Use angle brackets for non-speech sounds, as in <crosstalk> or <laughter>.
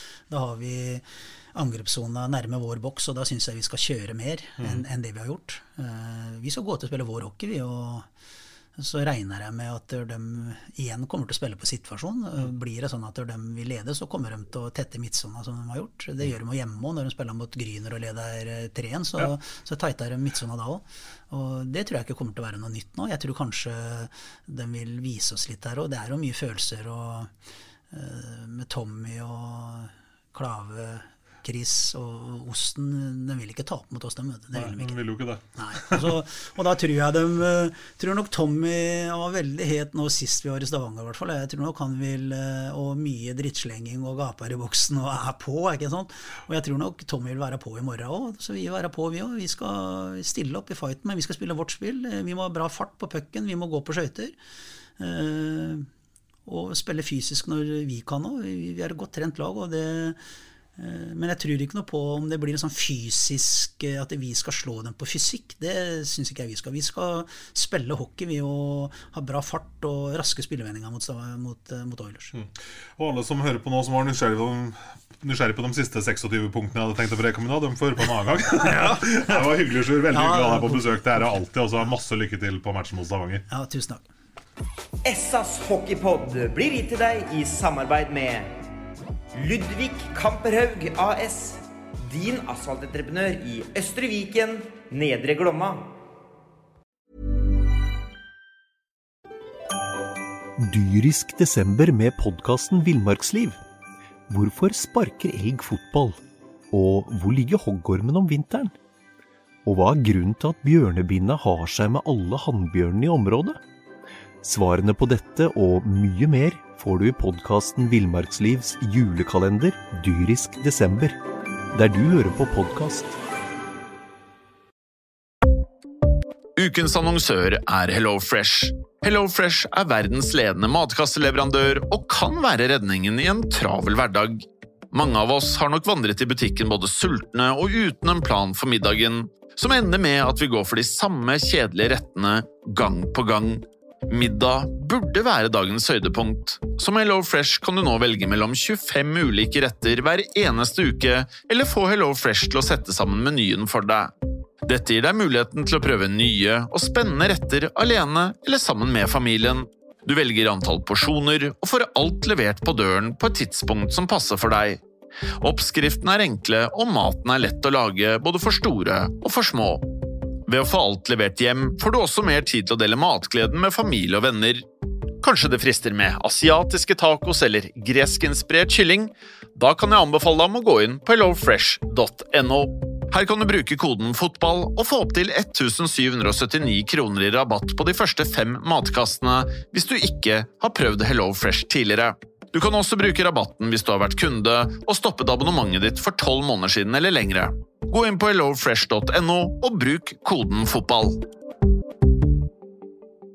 Da har vi angrepssona nærme vår boks, og da syns jeg vi skal kjøre mer mm. enn, enn det vi har gjort. Uh, vi skal gå ut og spille vår hockey, vi. og så regner jeg med at de igjen kommer til å spille på situasjon. Blir det sånn at de vil lede, så kommer de til å tette midtsona som de har gjort. Det gjør de hjemme òg, når de spiller mot Gryner og leder 3-1. Så, ja. så tighter de midtsona da òg. Og det tror jeg ikke kommer til å være noe nytt nå. Jeg tror kanskje de vil vise oss litt der òg. Det er jo mye følelser og, uh, med Tommy og Klave Chris og Osten de vil ikke tape mot oss, de. Det vil de vil jo ikke det. Nei, altså, og da tror jeg de eh, tror nok Tommy var veldig het nå sist vi var i Stavanger, i hvert fall. Jeg tror nok han vil eh, Og mye drittslenging og gaper i boksen og er på, ikke sant. Og jeg tror nok Tommy vil være på i morgen òg, så vi vil være på, vi òg. Vi skal stille opp i fighten, men vi skal spille vårt spill. Eh, vi må ha bra fart på pucken, vi må gå på skøyter. og spille fysisk når vi kan òg. Vi er et godt trent lag, og det men jeg tror ikke noe på om det blir en sånn fysisk eh, At vi skal slå dem på fysikk. Det syns ikke jeg vi skal. Vi skal spille hockey vi og ha bra fart og raske spillevendinger mot, mot, eh, mot Oilers. Mm. Og alle som hører på nå, som var nysgjerrig på, nysgjerrig på de siste 26 punktene jeg hadde tenkt å nå, de får høre på en annen gang. <laughs> ja. det var hyggelig, Sjur. Veldig hyggelig å ha deg på besøk. Det er det alltid. Og så masse lykke til på matchen mot Stavanger. Ja, tusen takk. Essas hockeypod blir gitt til deg i samarbeid med Ludvig Kamperhaug AS. Din asfaltentreprenør i Østre Viken, Nedre Glomma. Dyrisk desember med podkasten Villmarksliv. Hvorfor sparker elg fotball? Og hvor ligger hoggormen om vinteren? Og hva er grunnen til at bjørnebinna har seg med alle hannbjørnene i området? Svarene på dette og mye mer får du i podkasten Villmarkslivs julekalender dyrisk desember, der du hører på podkast. Ukens annonsør er HelloFresh. HelloFresh er verdens ledende matkasseleverandør og kan være redningen i en travel hverdag. Mange av oss har nok vandret i butikken både sultne og uten en plan for middagen, som ender med at vi går for de samme kjedelige rettene gang på gang. Middag burde være dagens høydepunkt. Som Hello Fresh kan du nå velge mellom 25 ulike retter hver eneste uke, eller få Hello Fresh til å sette sammen menyen for deg. Dette gir deg muligheten til å prøve nye og spennende retter alene eller sammen med familien. Du velger antall porsjoner og får alt levert på døren på et tidspunkt som passer for deg. Oppskriftene er enkle, og maten er lett å lage både for store og for små. Ved å få alt levert hjem får du også mer tid til å dele matgleden med familie og venner. Kanskje det frister med asiatiske tacos eller greskinspirert kylling? Da kan jeg anbefale deg om å gå inn på hellofresh.no. Her kan du bruke koden FOTBALL og få opptil 1779 kroner i rabatt på de første fem matkastene hvis du ikke har prøvd HelloFresh tidligere. Du kan også bruke rabatten hvis du har vært kunde og stoppet abonnementet ditt for tolv måneder siden eller lengre. Gå inn på hellofresh.no og bruk koden FOTBALL.